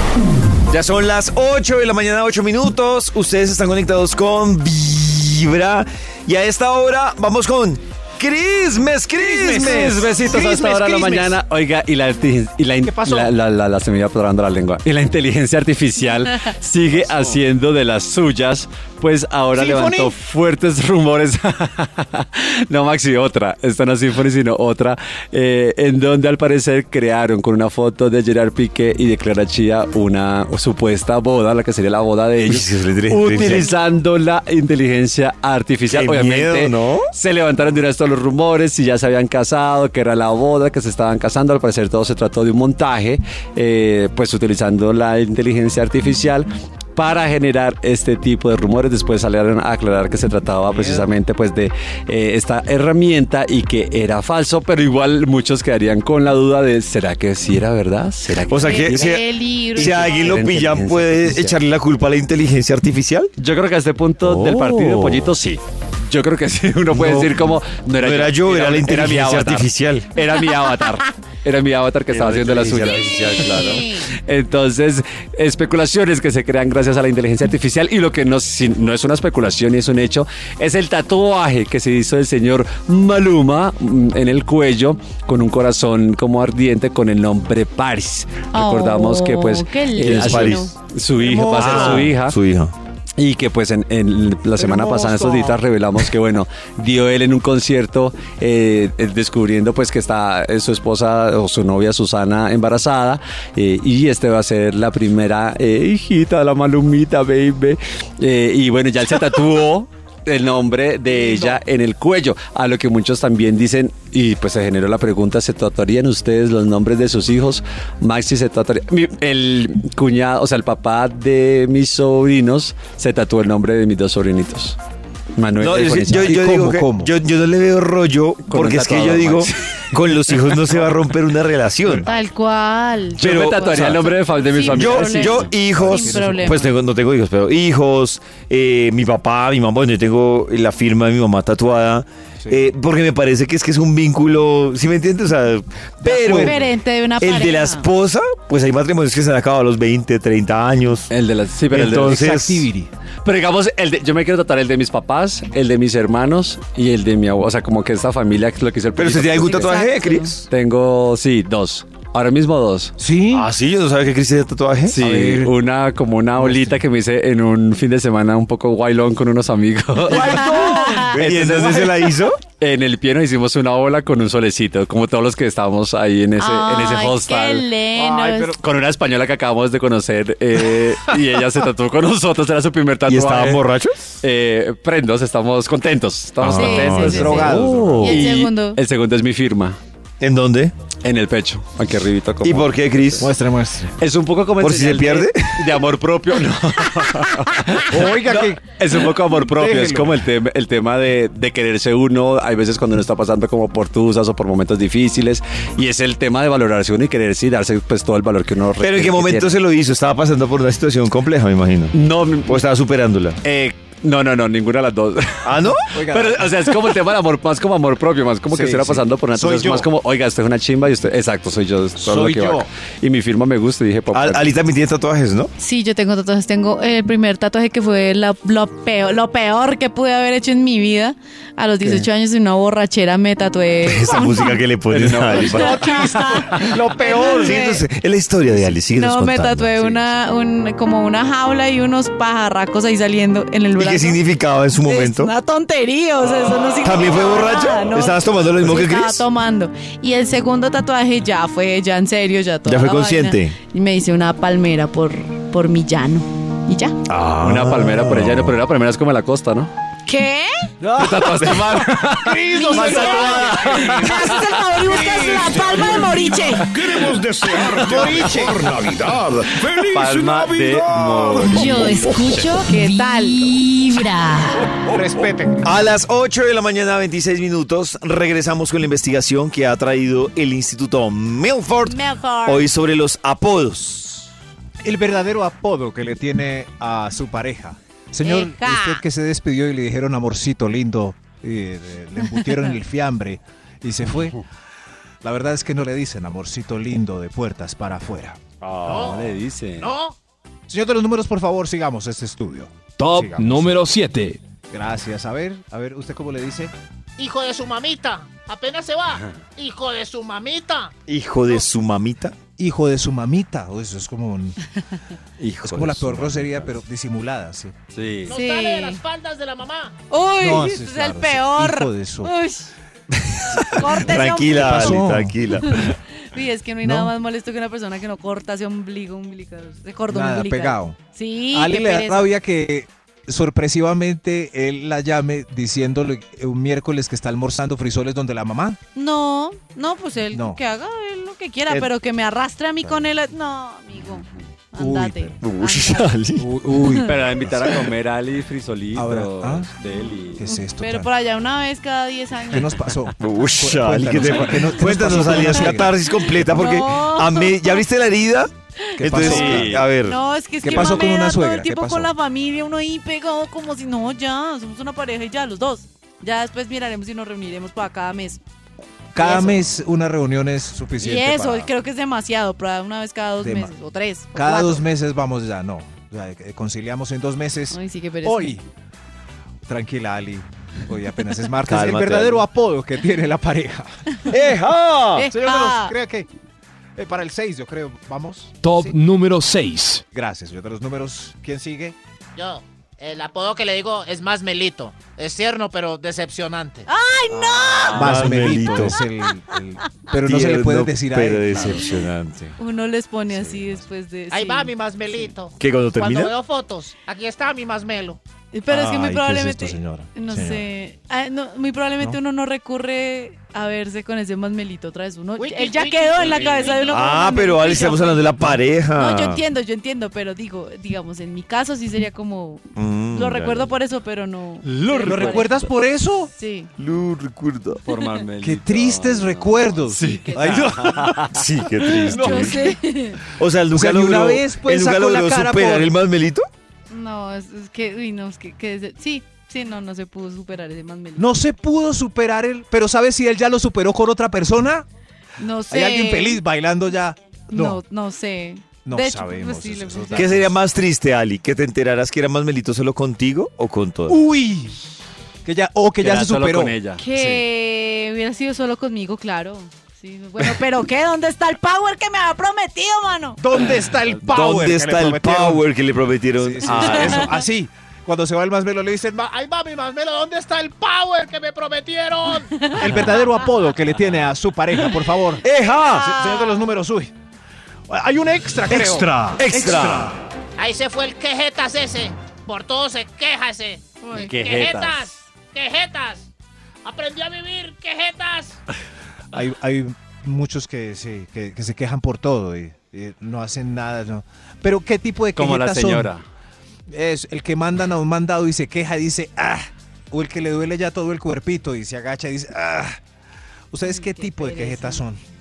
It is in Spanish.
Ya son las 8 de la mañana, 8 minutos. Ustedes están conectados con Vibra. Y a esta hora vamos con Crismes, Crismes. Mis besitos hasta ahora de la mañana. Oiga, y la, arti- y la, in- la, la, la- la- se me iba atorando la lengua. Y la inteligencia artificial sigue haciendo de las suyas, pues ahora ¿Symphony? levantó fuertes rumores. no, Maxi, otra. Esta no es Symphony, sino otra. eh, en donde al parecer crearon con una foto de Gerard Piqué y de Clara Chía una supuesta boda, la que sería la boda de ellos, Uy, sí, es la inteligencia. utilizando la inteligencia artificial. Qué miedo, Obviamente, ¿no? se levantaron de una vez todos los rumores, si ya se habían casado, que era la boda, que se estaban casando. Al parecer todo se trató de un montaje, eh, pues utilizando la inteligencia artificial para generar este tipo de rumores. Después salieron a aclarar que se trataba precisamente pues de eh, esta herramienta y que era falso, pero igual muchos quedarían con la duda de ¿será que sí era verdad? ¿Será que O sea sí que era? si, Peligro. si a alguien lo pillan, ¿puede echarle la culpa a la inteligencia artificial? Yo creo que a este punto del partido, Oh. Pollito, sí. Yo creo que sí, uno puede No. decir como no era, No era yo, era la mi inteligencia avatar. artificial. Era mi avatar. Era mi avatar que estaba Era la haciendo la suya. inteligencia Entonces, especulaciones que se crean gracias a la inteligencia artificial y lo que no, si- no es una especulación y es un hecho, es el tatuaje que se hizo el señor Maluma mm, en el cuello con un corazón como ardiente con el nombre Paris. Oh, Recordamos que pues qué eh, lindo. Paris? su hija, va a ser su hija. Su hija. Y que pues en, en la semana pasada, en estos días, revelamos que bueno, dio él en un concierto eh, eh, descubriendo pues que está eh, su esposa o su novia Susana embarazada eh, y este va a ser la primera eh, hijita, la malumita, baby. Eh, y bueno, ya él se tatuó. el nombre de ella en el cuello, a lo que muchos también dicen, y pues se generó la pregunta, ¿se tatuarían ustedes los nombres de sus hijos? Maxi se tatuaría, mi- el cuñado, o sea, el papá de mis sobrinos se tatuó el nombre de mis dos sobrinitos. Manuel No, y yo, Juan yo- Isaac. yo ¿Y digo cómo, que cómo? Yo, yo no le veo rollo porque un es que yo tatuador, digo, Max. con los hijos no se va a romper una relación. Tal cual. Yo me tatuaría el nombre de, fa- de mis Sin Yo, familiares. problema. yo hijos, Sin problema. pues tengo- no tengo hijos, pero hijos, eh, mi papá, mi mamá, bueno, yo tengo la firma de mi mamá tatuada, eh, porque me parece que es que es un vínculo, ¿sí me entiendes? O sea, pero Diferente de una el de la pareja. esposa, pues hay matrimonios que se han acabado a los 20, 30 años. El de las... Sí, pero el de- Entonces, Activity. Pero digamos, el de- yo me quiero tatuar el de mis papás, el de mis hermanos y el de mi abuelo. O sea, como que esta familia que es lo que hizo el ¿pero usted pollito. tiene algún tatuaje, Exacto. Cris? Tengo, sí, dos. Ahora mismo dos. Sí. Ah, sí, yo no sabía que Cris tenía tatuaje. A Sí, ver. Pues una como una olita que me hice en un fin de semana un poco guailón con unos amigos. ¿Y entonces se la hizo? en el pie nos hicimos una ola con un solecito, como todos los que estábamos ahí en ese, en ese Ay, hostal. qué lindo. Ay, pero- Con una española que acabamos de conocer eh, y ella se tatuó con nosotros, era su primer tatuaje. ¿Y estaban borrachos? Ah. Eh, prendos, estamos contentos, estamos Sí, sí, contentos. sí, sí. Drogados. Y el segundo. El segundo es mi firma. ¿En dónde? En el pecho, aquí arribita. ¿Y por qué, Cris? Muestra, muestra. Es un poco como... Pues ¿Por si se señal pierde? De, de amor propio, no. Oiga, No, que... Es un poco amor propio, es Déjelo. como el, tem- el tema de, de quererse uno, hay veces cuando uno está pasando como por tusas o por momentos difíciles, y es el tema de valorarse uno y quererse y darse pues todo el valor que uno ¿Pero en qué momento se lo hizo? Estaba pasando por una situación compleja, me imagino. No, mi- ¿O estaba superándola? eh, no, no, no, ninguna de las dos. ¿Ah, no? Oiga. Pero, o sea, es como el tema del amor, más como amor propio, más como que Sí, estuviera sí. pasando por una Soy tusa, es yo. más como, oiga, usted es una chimba y usted, exacto, soy yo, es todo Soy lo que yo. va. Y mi firma me gusta y dije, papá. Al- Ali también tiene tatuajes, ¿no? Sí, yo tengo tatuajes. Tengo el primer tatuaje que fue la- lo, peor, lo peor que pude haber hecho en mi vida. A los 18 años de una borrachera me tatué. Esa música que le pones a Ali. No, chista. Lo peor. Sí, entonces, es la historia de Ali, síguenos No, me contando. tatué una, un- como una jaula y unos pajarracos ahí saliendo en el ¿Y brazo. qué significaba en su momento? Es una tontería, o sea, eso no significa ¿También fue borracho? nada, no. ¿Estabas tomando lo mismo que Estaba Chris? tomando. Y el segundo tatuaje ya fue, ya en serio, ya todo. Ya fue consciente. Y me hice una palmera por, por mi llano. Y ya. Ah. Una palmera por allá, pero una palmera es como en la costa, ¿no? ¿Qué? Te tatuaste mal. Haces el favor y buscas la palma de Moriche. Queremos desearte la mejor Navidad. ¡Feliz Palma de Navidad! Yo escucho ¿Qué tal? Vibra. Respeten. A las 8 de la mañana, 26 minutos, regresamos con la investigación que ha traído el Instituto Milford. Milford. Hoy sobre los apodos. El verdadero apodo que le tiene a su pareja. Señor, Eca. usted que se despidió y le dijeron amorcito lindo, y eh, le embutieron el fiambre y se fue. La verdad es que no le dicen amorcito lindo de puertas para afuera. No le dice. ¿No? Señor de los números, por favor, sigamos este estudio. Top Sigamos. número 7. Gracias. A ver, a ver, ¿usted cómo le dice? Hijo de su mamita. Apenas se va. Hijo de su mamita. Hijo de su mamita. Hijo de su mamita. O eso es como, un- Hijo es como la de su peor madre. grosería, pues. pero disimulada, sí. Sí. No Sí. sale de las faldas de la mamá. Uy, No, sí, es claro, el sí. peor. Hijo de su- Uy. Córtese Tranquila, ¿Qué Ali, pasó? tranquila. ombligo. Sí, es que no hay No. nada más molesto que una persona que no corta ese ombligo umbilical. ese cordón Nada, umbilical. pegado. Sí, Ale qué le da pereza. rabia que sorpresivamente él la llame diciéndole un miércoles que está almorzando frisoles donde la mamá. No, no, pues él No. Eh, que haga él lo que quiera, El- pero que me arrastre a mí con él. No, amigo. Uy, Andate. Uy, andate. Ali. Uy, Pero a invitar a comer a Ali frisolitos Ahora, ¿ah? de él ¿qué es esto? Pero tan- por allá una vez cada 10 años. ¿Qué nos pasó? Uy, Cu- Ali, ¿qué te cuéntanos, pa- ¿qué no- qué nos Cuéntanos, pasó con Ali, la es pega? catarsis completa porque No. amé. ¿Ya viste la herida? ¿Qué Entonces, pasó? Sí. a ver. No, es que es ¿Qué que pasó con mamera una todo suegra? el ¿Qué tiempo pasó? con la familia, uno ahí pegado como si no, ya, somos una pareja y ya, los dos. Ya después miraremos y nos reuniremos para cada mes. Cada eso. mes una reunión es Y suficiente. eso, para- creo que es demasiado, para una vez cada dos Dema- meses, o tres. o Cada cuatro. dos meses vamos ya, no. O sea, eh, conciliamos en dos meses. Ay, sí, qué pereza. Hoy. Tranquila, Ali. Hoy apenas es martes. el Cálmate, verdadero Ali. apodo que tiene la pareja. Ah. ¡Eja! ¡Eja! Señor de los- creo que. eh, para el 6, yo creo. Vamos. Top Sí. número 6. Gracias, señor de los números. ¿Quién sigue? Yo, el apodo que le digo es más melito. Es tierno, pero decepcionante. Ah. Más Manuelito. Melito. es el- el- pero no se le puede Tierno, decir a Pero él. decepcionante. Uno les pone así después de... Ahí sí. va mi más melito. ¿Qué cuando termina? Cuando veo fotos, aquí está mi más melo. Pero es que muy Ay, ¿qué es probablemente... esto, señora? No Señora. sé. Ah, no, muy probablemente uno no recurre a verse con ese más melito otra vez. Uno, Wiki, él ya wiki, quedó en la cabeza de uno. como Ah, más pero melito y Ali, ya estamos fue. hablando de la pareja. Ah. No, yo entiendo, yo entiendo, pero digo, digamos, en mi caso sí sería como... Mm, Lo ya, recuerdo ya. por eso, pero no... ¿Lo pero me recuerdas por eso? parece- Sí. Lo recuerdo. Qué tristes recuerdos. Sí. Ay, no. Sí, qué triste. Yo sé. O sea, el O nunca sea, ni logró, una vez, pues, él nunca sacó la logró cara superar por- el más melito. No, es, es que, uy, no, es que, que dese- sí, sí, no, no se pudo superar ese más melito. No se pudo superar él. Pero ¿sabes si él ya lo superó con otra persona? No sé. Hay alguien feliz bailando ya. No, No. no, sé. No De hecho, sabemos pues sí, le esos puse- datos. ¿Qué sería más triste, Ali? ¿Que te enteraras que era más melito solo contigo o con todo? Uy. Que ya, o que ya se superó. con ella. Que hubiera sido solo conmigo, claro. Sí, bueno, pero ¿qué? ¿Dónde está el power que me había prometido, mano? ¿Dónde está el power? ¿Dónde que está le el prometieron? power que le prometieron? Ah. Sí, sí, a- sí, eso, así. Cuando se va el más velo le dicen, "Ma- Ahí va mi más melo. ¿Dónde está el power que me prometieron? el verdadero apodo que le tiene a su pareja, por favor. ¡Eja! Se- Señor de los números, uy. Hay un extra, creo. Extra. ¡Extra! Ahí se fue el quejetas ese. Por todo se queja ese. Uy. Quejetas. Quejetas. Aprendí a vivir, quejetas. Hay, hay muchos que se, que, que se quejan por todo y, y no hacen nada. No. Pero ¿qué tipo de Como la quejetas son? señora. Es el que mandan a un mandado y se queja y dice, ah, o el que le duele ya todo el cuerpito y se agacha y dice, ah. ¿Ustedes qué, tipo de quejetas son?